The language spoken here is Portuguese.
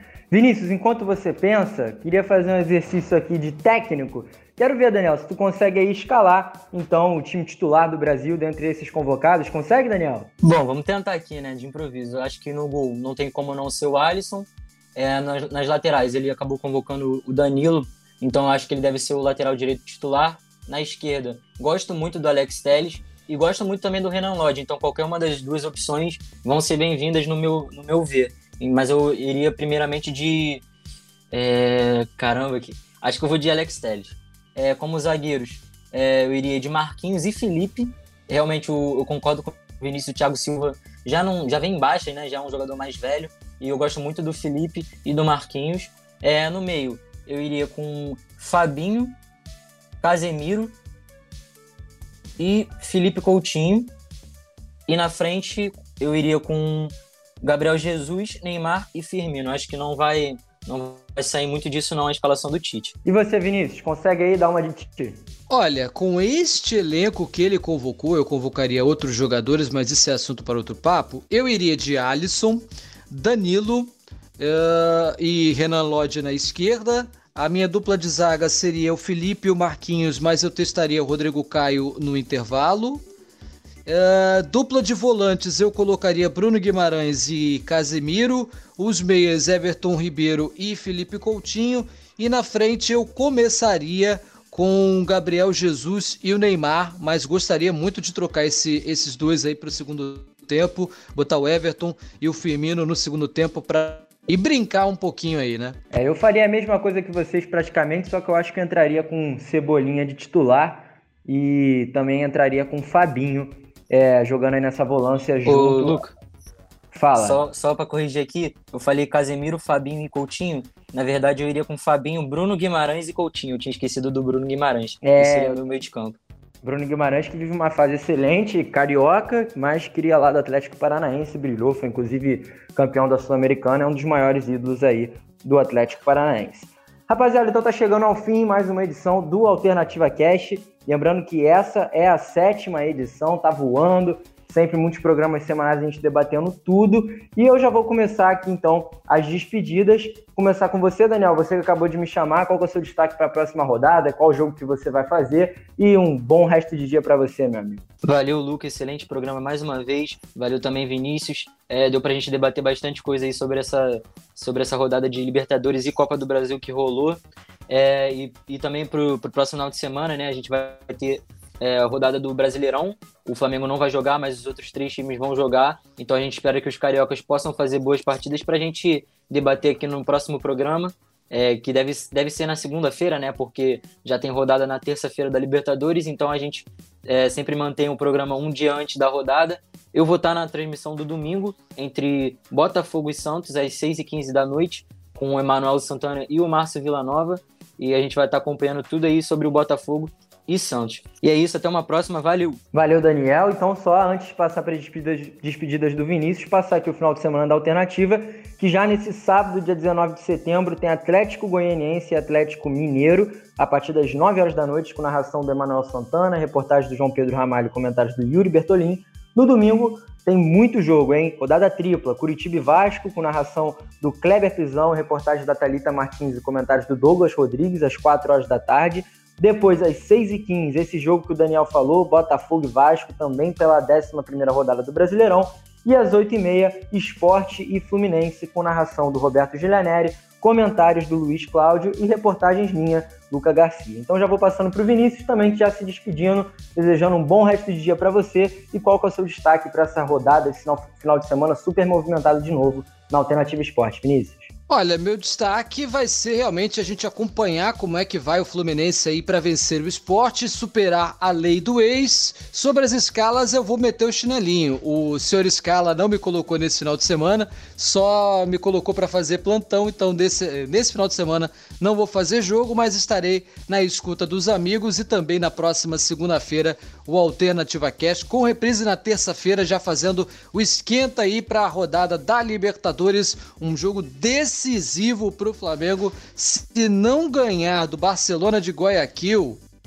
Vinícius, enquanto você pensa, queria fazer um exercício aqui de técnico Quero ver, Daniel, se tu consegue aí escalar, então, o time titular do Brasil dentre esses convocados. Consegue, Daniel? Bom, vamos tentar aqui, né, de improviso. Eu acho que no gol não tem como não ser o Alisson. É, nas, nas laterais, ele acabou convocando o Danilo, então acho que ele deve ser o lateral direito titular. Na esquerda, gosto muito do Alex Telles e gosto muito também do Renan Lodge, então qualquer uma das duas opções vão ser bem-vindas no meu, no meu ver. Mas eu iria primeiramente de. É, caramba, aqui. Acho que eu vou de Alex Telles é, como zagueiros, é, eu iria de Marquinhos e Felipe. Realmente eu, eu concordo com o Vinícius Thiago Silva, já, não, já vem em baixa, né? Já é um jogador mais velho. E eu gosto muito do Felipe e do Marquinhos. É, no meio, eu iria com Fabinho, Casemiro e Felipe Coutinho. E na frente, eu iria com Gabriel Jesus, Neymar e Firmino. Acho que não vai não vai sair muito disso não a escalação do Tite. E você, Vinícius, consegue aí dar uma de Tite? Olha, com este elenco que ele convocou, eu convocaria outros jogadores, mas isso é assunto para outro papo. Eu iria de Alisson, Danilo uh, e Renan Lodge na esquerda. A minha dupla de zaga seria o Felipe e o Marquinhos, mas eu testaria o Rodrigo Caio no intervalo. Uh, dupla de volantes, eu colocaria Bruno Guimarães e Casemiro. Os meias, Everton Ribeiro e Felipe Coutinho. E na frente eu começaria com Gabriel Jesus e o Neymar, mas gostaria muito de trocar esse, esses dois aí para o segundo tempo, botar o Everton e o Firmino no segundo tempo para e brincar um pouquinho aí, né? É, eu faria a mesma coisa que vocês praticamente, só que eu acho que entraria com Cebolinha de titular e também entraria com Fabinho é, jogando aí nessa volância junto. Ô, Luca. Fala. Só, só para corrigir aqui, eu falei Casemiro, Fabinho e Coutinho. Na verdade, eu iria com Fabinho, Bruno Guimarães e Coutinho. Eu tinha esquecido do Bruno Guimarães. É... Que seria o meu meio de campo. Bruno Guimarães que vive uma fase excelente, carioca, mas queria lá do Atlético Paranaense, brilhou, foi inclusive campeão da Sul-Americana, é um dos maiores ídolos aí do Atlético Paranaense. Rapaziada, então tá chegando ao fim mais uma edição do Alternativa Cast. Lembrando que essa é a sétima edição, tá voando. Sempre muitos programas semanais a gente debatendo tudo. E eu já vou começar aqui então as despedidas. Começar com você, Daniel. Você que acabou de me chamar. Qual é o seu destaque para a próxima rodada? Qual jogo que você vai fazer? E um bom resto de dia para você, meu amigo. Valeu, Luca. Excelente programa mais uma vez. Valeu também, Vinícius. É, deu para a gente debater bastante coisa aí sobre essa, sobre essa rodada de Libertadores e Copa do Brasil que rolou. É, e, e também para o próximo final de semana, né? A gente vai ter é, rodada do Brasileirão. O Flamengo não vai jogar, mas os outros três times vão jogar. Então a gente espera que os cariocas possam fazer boas partidas para a gente debater aqui no próximo programa. É, que deve, deve ser na segunda-feira, né? Porque já tem rodada na terça-feira da Libertadores, então a gente é, sempre mantém o programa um dia antes da rodada. Eu vou estar na transmissão do domingo entre Botafogo e Santos às 6h15 da noite, com o Emanuel Santana e o Márcio Villanova e a gente vai estar acompanhando tudo aí sobre o Botafogo e Santos. E é isso, até uma próxima, valeu! Valeu, Daniel. Então, só antes de passar para as despedidas, despedidas do Vinícius, passar aqui o final de semana da Alternativa, que já nesse sábado, dia 19 de setembro, tem Atlético Goianiense e Atlético Mineiro, a partir das 9 horas da noite, com narração do Emanuel Santana, reportagem do João Pedro Ramalho comentários do Yuri Bertolin. No domingo, tem muito jogo, hein? Rodada tripla, Curitiba e Vasco, com narração do Kleber Pisão, reportagem da Thalita Martins e comentários do Douglas Rodrigues, às 4 horas da tarde. Depois, às 6h15, esse jogo que o Daniel falou, Botafogo e Vasco, também pela 11ª rodada do Brasileirão. E às 8h30, Esporte e Fluminense, com narração do Roberto Giulianeri, comentários do Luiz Cláudio e reportagens minha, Luca Garcia. Então já vou passando para o Vinícius também, já se despedindo, desejando um bom resto de dia para você e qual que é o seu destaque para essa rodada, esse final de semana super movimentado de novo na Alternativa Esporte. Vinícius. Olha, meu destaque vai ser realmente a gente acompanhar como é que vai o Fluminense aí para vencer o esporte, superar a lei do ex. Sobre as escalas, eu vou meter o chinelinho. O senhor Escala não me colocou nesse final de semana, só me colocou para fazer plantão, então desse, nesse final de semana não vou fazer jogo, mas estarei na escuta dos amigos e também na próxima segunda-feira o Alternativa Cast com reprise na terça-feira já fazendo o esquenta aí para a rodada da Libertadores, um jogo desse decisivo para o Flamengo. Se não ganhar do Barcelona de Guayaquil,